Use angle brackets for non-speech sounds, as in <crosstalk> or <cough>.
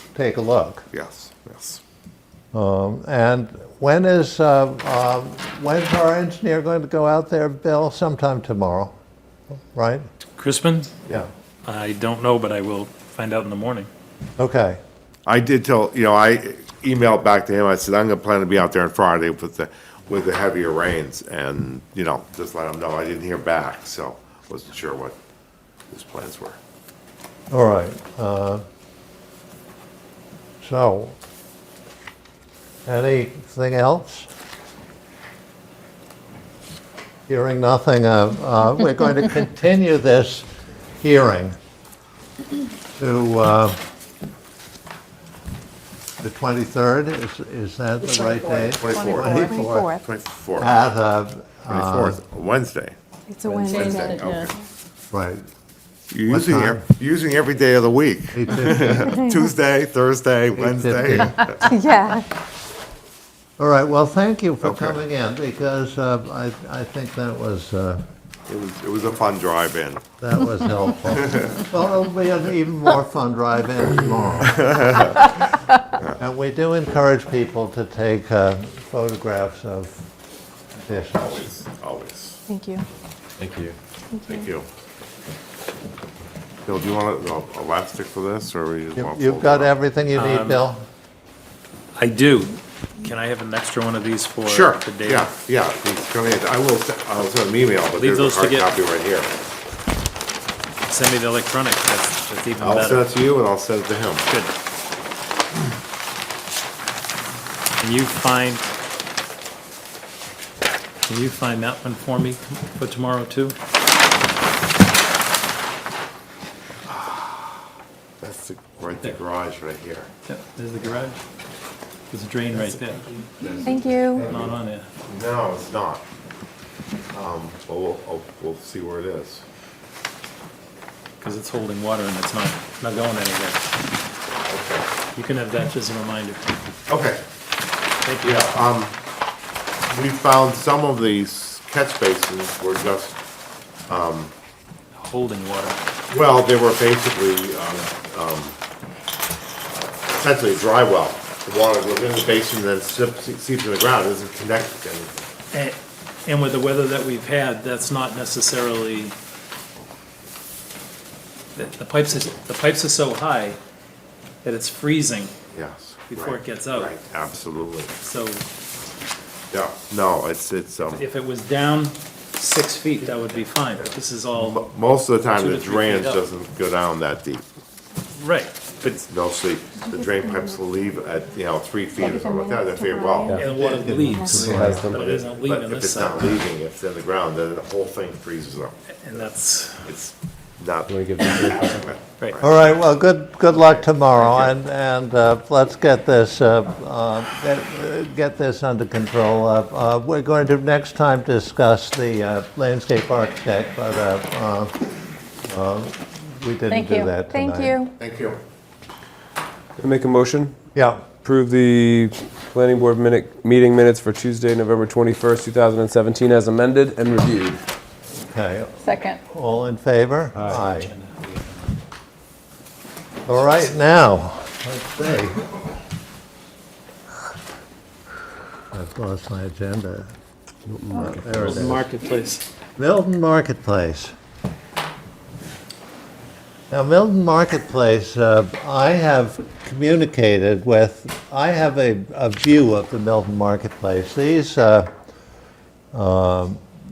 take a look. Um, Yes, yes. And when is, uh, uh, when's our engineer going to go out there, Bill? Sometime tomorrow, right? Crispin? Yeah. I don't know, but I will find out in the morning. Okay, I did tell, you know, I emailed back to him, I said, I'm gonna plan to be out there on Friday with the, with the heavier rains, and, you know, just let him know, I didn't hear back, so wasn't sure what his plans were. all right. uh, So, anything else? Hearing nothing, uh, uh, we're going to continue this hearing to uh, the 23rd, is, is that the right day? 24th. 24th. Twenty-fourth, At, uh, twenty-fourth, Wednesday. It's a Wednesday Wednesday, night. okay. right, You're using, time? ev- you're using every day of the week, 8:15. <laughs> Tuesday, Thursday, Wednesday. 8:15. <laughs> Yeah. All right, well, thank you for Okay. coming in, because uh, I, I think that was, uh, It was, it was a fun drive-in. that <laughs> was helpful. Well, it'll be an even more fun drive-in <laughs> tomorrow. And we do encourage people to take uh, photographs of dishes. Always, always. Thank you. Thank you. Thank you. Bill, do you want a- a elastic for this, or we just You- want? You've got everything you need, Bill? I do. Can I have an extra one of these for Sure, the day? yeah, yeah, please come in. I will, se- I'll send an email, but Leave there's a those to hard get- copy right here. Send me the electronic. That's, that's even I'll better. send it to you and I'll send it to him. Good. Can you find, can you find that one for me for tomorrow too? That's the, right, the garage right here. Yep, there's the garage. There's a drain right there. Thank you. Not on there. No, it's not. Um, but we'll, oh, we'll see where it is. Because it's holding water and it's not, not going anywhere. Okay, You can have that just as a reminder. okay, Thank you. yeah, um, we found some of these catch basins were just Holding water. Well, they were basically, um, um, essentially a dry well. The water goes in the basin, then seeps seeps in the ground, it doesn't connect to anything. And Eh, and with the weather that we've had, that's not necessarily, the the pipes, is- the pipes are so high that it's freezing, Yes. Before right, it gets out. Right, absolutely. so Yeah, no, it's, it's, um, if it was down six feet, that would be fine, but this is all, mo- most of the time, Two the to three feet drainage up. doesn't go down that deep. right, but, It's no sleep. The drain pipes will leave at, you know, three feet or something like that, they're very well. and the water leaves, has but it isn't But leaving if this it's not side, leaving, if it's in the ground, then the whole thing freezes up. and that's, It's not. Do we give them- <coughs> right. All right, well, good, good luck tomorrow, and, and uh, let's get this, uh, uh, get- get this under control. Uh, uh, We're going to next time discuss the uh, landscape architect, but uh, uh, uh, we didn't Thank do you. that tonight. Thank you. Thank you. Can I Make a motion, Yeah, approve the planning board minute, meeting minutes for Tuesday, November 21st, 2017 as amended and reviewed. okay, Second. all in favor? Aye. All right, now, let's see. I've lost my agenda. Oh, There it is. Marketplace. Milton Marketplace. Now, Milton Marketplace, uh, I have communicated with, I have a, a view of the Milton Marketplace. These, uh, um,